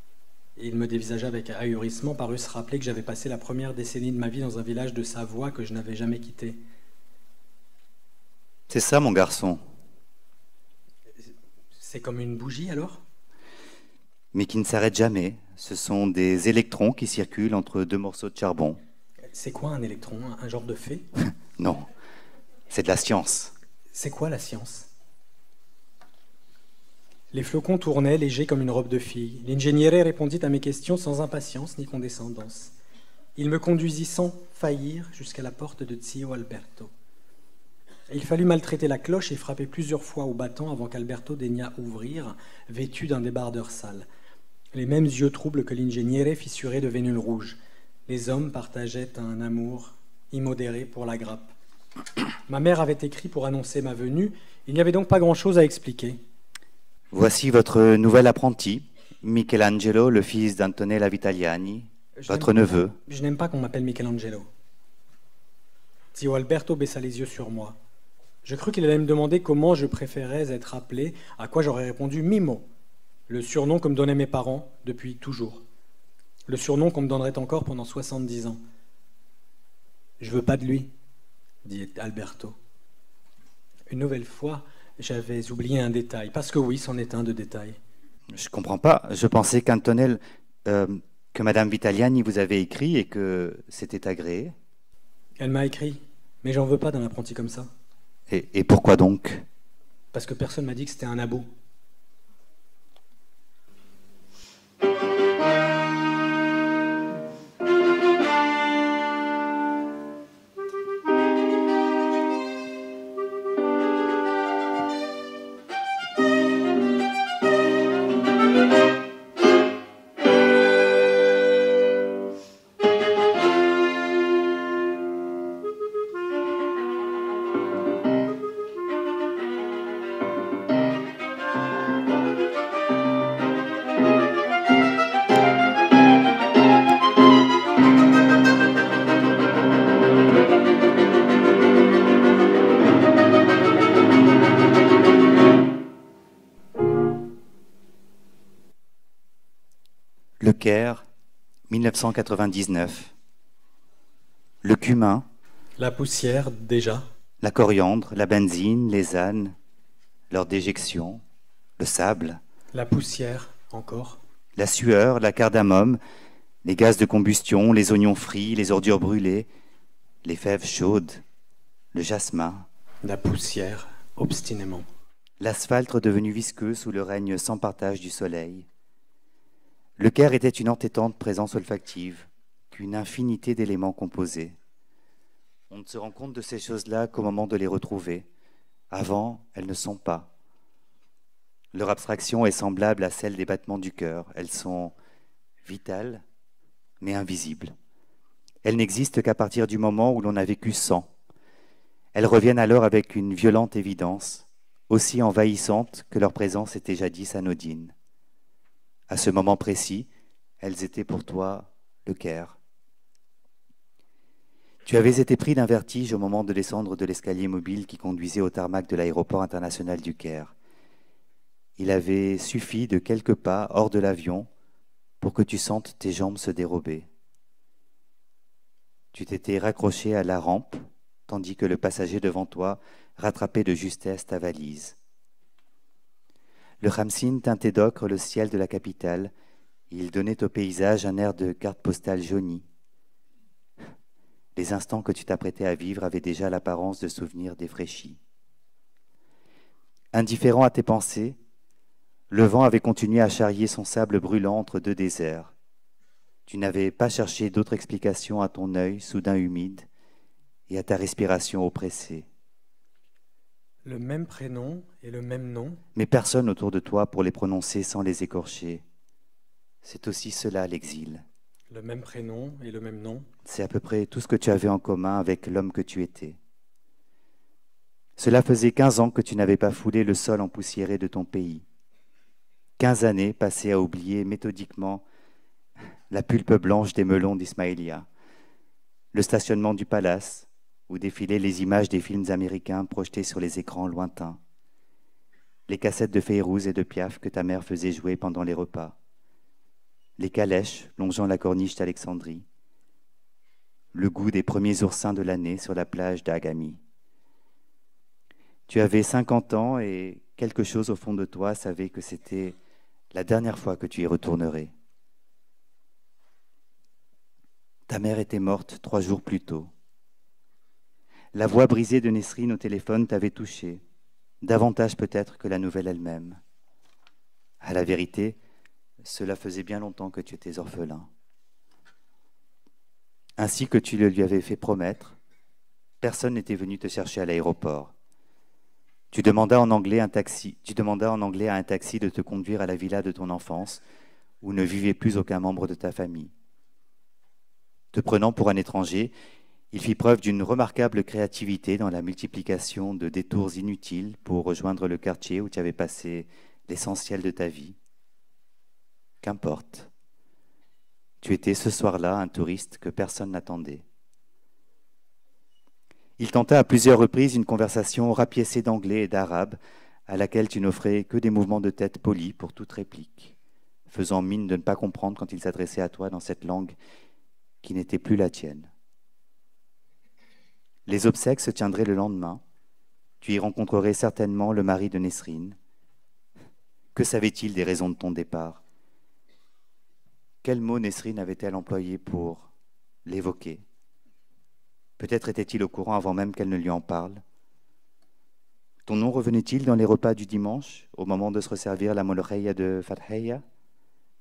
Il me dévisagea avec ahurissement, parut se rappeler que j'avais passé la première décennie de ma vie dans un village de Savoie que je n'avais jamais quitté. C'est ça, mon garçon. C'est comme une bougie alors? Mais qui ne s'arrêtent jamais. Ce sont des électrons qui circulent entre deux morceaux de charbon. C'est quoi un électron Un genre de fée Non, c'est de la science. C'est quoi la science? Les flocons tournaient légers comme une robe de fille. L'ingénieur répondit à mes questions sans impatience ni condescendance. Il me conduisit sans faillir jusqu'à la porte de Zio Alberto. Il fallut maltraiter la cloche et frapper plusieurs fois au bâton avant qu'Alberto daigna ouvrir, vêtu d'un débardeur sale. Les mêmes yeux troubles que l'ingénieur fissuré de vénules rouges. Les hommes partageaient un amour immodéré pour la grappe. Ma mère avait écrit pour annoncer ma venue. Il n'y avait donc pas grand-chose à expliquer. Voici votre nouvel apprenti, Michelangelo, le fils d'Antonella Vitaliani, votre neveu. Je n'aime pas qu'on m'appelle Michelangelo. Zio Alberto baissa les yeux sur moi. Je crus qu'il allait me demander comment je préférais être appelé, à quoi j'aurais répondu Mimo, le surnom que me donnaient mes parents depuis toujours, le surnom qu'on me donnerait encore pendant 70 ans. Je veux pas de lui, dit Alberto. Une nouvelle fois, j'avais oublié un détail, parce que oui, c'en est un de détail. Je comprends pas. Je pensais qu'Antonel, euh, que Madame Vitaliani vous avait écrit et que c'était agréé. Elle m'a écrit, mais j'en veux pas d'un apprenti comme ça. Et, pourquoi donc? Parce que personne m'a dit que c'était un abo. 1999. Le cumin. La poussière, déjà. La coriandre, la benzine, les ânes, leur déjection, le sable. La poussière, encore. La sueur, la cardamome, les gaz de combustion, les oignons frits, les ordures brûlées, les fèves chaudes, le jasmin. La poussière, obstinément. L'asphalte devenu visqueux sous le règne sans partage du soleil. Le Caire était une entêtante présence olfactive, qu'une infinité d'éléments composés. On ne se rend compte de ces choses-là qu'au moment de les retrouver. Avant, elles ne sont pas. Leur abstraction est semblable à celle des battements du cœur. Elles sont vitales, mais invisibles. Elles n'existent qu'à partir du moment où l'on a vécu sans. Elles reviennent alors avec une violente évidence, aussi envahissante que leur présence était jadis anodine. À ce moment précis, elles étaient pour toi le Caire. Tu avais été pris d'un vertige au moment de descendre de l'escalier mobile qui conduisait au tarmac de l'aéroport international du Caire. Il avait suffi de quelques pas hors de l'avion pour que tu sentes tes jambes se dérober. Tu t'étais raccroché à la rampe, tandis que le passager devant toi rattrapait de justesse ta valise. Le Ramsin teintait d'ocre le ciel de la capitale. Il donnait au paysage un air de carte postale jaunie. Les instants que tu t'apprêtais à vivre avaient déjà l'apparence de souvenirs défraîchis. Indifférent à tes pensées, le vent avait continué à charrier son sable brûlant entre deux déserts. Tu n'avais pas cherché d'autre explication à ton œil soudain humide et à ta respiration oppressée. Le même prénom et le même nom. Mais personne autour de toi pour les prononcer sans les écorcher. C'est aussi cela l'exil. Le même prénom et le même nom. C'est à peu près tout ce que tu avais en commun avec l'homme que tu étais. Cela faisait quinze ans que tu n'avais pas foulé le sol empoussiéré de ton pays. Quinze années passées à oublier méthodiquement la pulpe blanche des melons d'Ismaïlia, le stationnement du palace, où défilaient les images des films américains projetés sur les écrans lointains, les cassettes de Feyrouz et de Piaf que ta mère faisait jouer pendant les repas, les calèches longeant la corniche d'Alexandrie, le goût des premiers oursins de l'année sur la plage d'Agami. Tu avais cinquante ans et quelque chose au fond de toi savait que c'était la dernière fois que tu y retournerais. Ta mère était morte trois jours plus tôt. La voix brisée de Nesrine au téléphone t'avait touché, davantage peut-être que la nouvelle elle-même. À la vérité, cela faisait bien longtemps que tu étais orphelin. Ainsi que tu le lui avais fait promettre, personne n'était venu te chercher à l'aéroport. Tu demandas en anglais tu demandas en anglais à un taxi de te conduire à la villa de ton enfance, où ne vivait plus aucun membre de ta famille. Te prenant pour un étranger, il fit preuve d'une remarquable créativité dans la multiplication de détours inutiles pour rejoindre le quartier où tu avais passé l'essentiel de ta vie. Qu'importe. Tu étais ce soir-là un touriste que personne n'attendait. Il tenta à plusieurs reprises une conversation rapiécée d'anglais et d'arabe, à laquelle tu n'offrais que des mouvements de tête polis pour toute réplique, faisant mine de ne pas comprendre quand il s'adressait à toi dans cette langue qui n'était plus la tienne. Les obsèques se tiendraient le lendemain. Tu y rencontrerais certainement le mari de Nesrine. Que savait-il des raisons de ton départ? Quel mot Nesrine avait-elle employé pour l'évoquer? Peut-être était-il au courant avant même qu'elle ne lui en parle. Ton nom revenait-il dans les repas du dimanche, au moment de se resservir la molreya de Fatheya